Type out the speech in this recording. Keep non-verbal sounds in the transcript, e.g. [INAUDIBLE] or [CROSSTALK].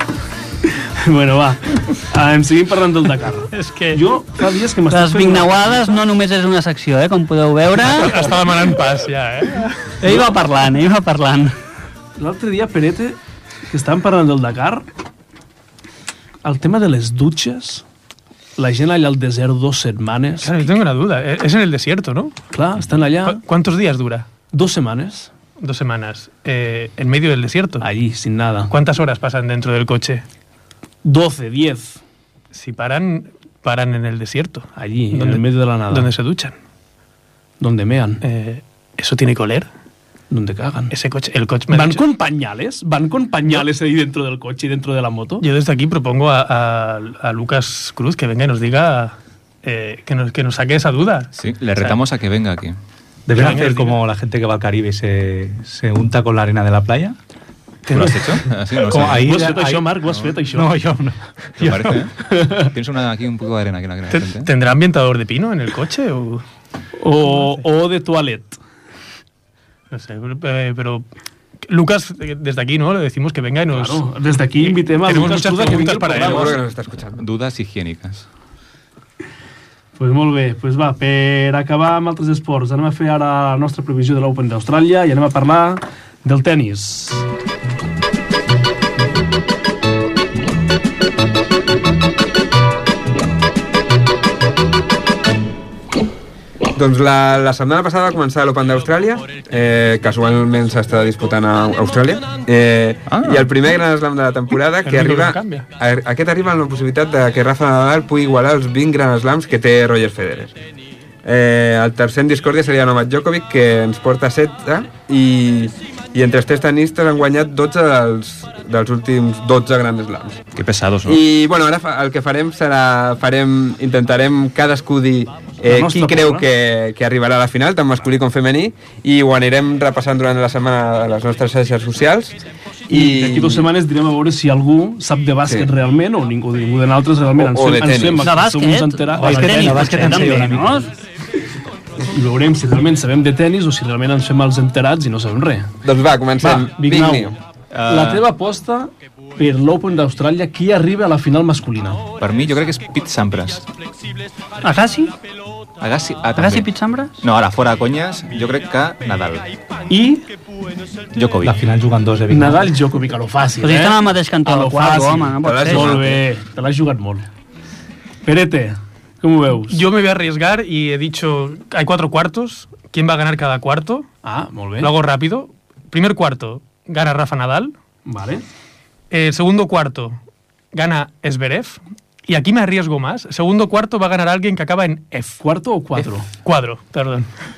bueno, va, Ah, em seguim parlant del Dakar. és que... Jo fa dies que m'estic Les vignauades no només és una secció, eh, com podeu veure. Està demanant pas, ja, eh? Ell va parlant, ell va parlant. L'altre dia, Perete, que estàvem parlant del Dakar, el tema de les dutxes, la gent allà al desert dues setmanes, Claro, yo tengo una duda. E-, Eh, Es en el desierto, ¿no? clar, estan allà ¿Cu- ¿Cuántos días dura? dues setmanes, Dos semanas. Eh, en medio del desierto. allí, sin nada. ¿Cuántas horas pasan dentro del coche? 12, 10, Si paran, paran en el desierto. allí, en ¿Dónde- el medio de la nada. Donde se duchan. Donde mean, Eh, ¿Eso tiene que oler? donde cagan. Ese coche, el coche... me ha Van dicho- con pañales, van con pañales ahí dentro del coche y dentro de la moto. Yo desde aquí propongo a, a- a Lucas Cruz que venga y nos diga... eh, que, nos, que nos saque esa duda. Sí, le retamos a que venga aquí. Debería Yo hacer digo- como la gente que va al Caribe y se, se unta con la arena de la playa. ¿Tú lo has hecho? Así, no [LAUGHS] lo Como sé. ahí- Ho has ahí- fet això, Marc, ho has fet això. No, yo no. Me parece, ¿eh? Tienes una, aquí un poco de arena aquí en la cara de Te- la gente. ¿Tendrá ambientador de pino en el coche o...? O, o de toilet. No sé, eh, pero... Lucas, eh, desde aquí, ¿no? Le decimos que venga y nos... Claro, desde aquí invitem a Tenemos Lucas muchas Tuda que vingui preguntas al para él. programa. Seguro que nos está escuchando. Dudas higiénicas. Pues molt bé, pues va, per acabar amb altres esports, anem a fer ara la nostra previsió de l'Open d'Austràlia i anem a parlar del tennis. Doncs la, la setmana passada va començar l'Open d'Austràlia, eh, casualment s'està disputant a Austràlia, eh, Ah. i el primer gran slam de la temporada que El micro arriba... no canvia. A, aquest arriba amb la possibilitat de que Rafa Nadal pugui igualar els 20 grans slams que té Roger Federer. Eh, el tercer en discòrdia seria Novak Djokovic, que ens porta 16, i, i entre els tres tenistes han guanyat 12 dels, dels últims 12 grans slams. Qué Ah. pesados, ¿no? I, bueno, ara fa, el que farem serà... Farem, intentarem cadascú dir eh, La nostra qui creu porra. que, que arribarà a la final, tant masculí com femení, i ho anirem repassant durant la setmana a les nostres xarxes socials. I d'aquí dues setmanes direm a veure si algú sap de bàsquet Sí. sí. realment o ningú, ningú de nosaltres O- realment. o de tenis. fem, De segur ens bàsquet, entera- o de bàsquet, tenis, no, potser, bàsquet ens també, feia una no? mica. I veurem si realment sabem de tenis o si realment ens fem els enterats i no sabem res. Doncs va, Va, comencem. Big Now, New. la teva aposta per l'Open d'Austràlia, qui arriba a la final masculina? Per mi, jo crec que és Pete Sampras. Agassi? Agassi, ah, també. Agassi Pizzambra? No, ara, fora de conyes, jo crec que Nadal. I Djokovic. La final juguen dos, eh? Vic? Nadal i Djokovic, a lo fàcil, Però si eh? estan al mateix cantó, A lo quatre, fàcil. home, no pot Te l'has ser. jugat. Molt bé, te l'has jugat molt. Perete, ¿Cómo veus? Yo me voy a arriesgar y he dicho, hay cuatro cuartos, ¿quién va a ganar cada cuarto? Ah, molt bé. Lo hago rápido. Primer cuarto, gana Rafa Nadal. Vale. Eh, segundo cuarto, gana Esberev. Y aquí me arriesgo más. Segundo cuarto va a ganar alguien que acaba en F. ¿Cuarto o cuatro? F. Cuadro, perdón.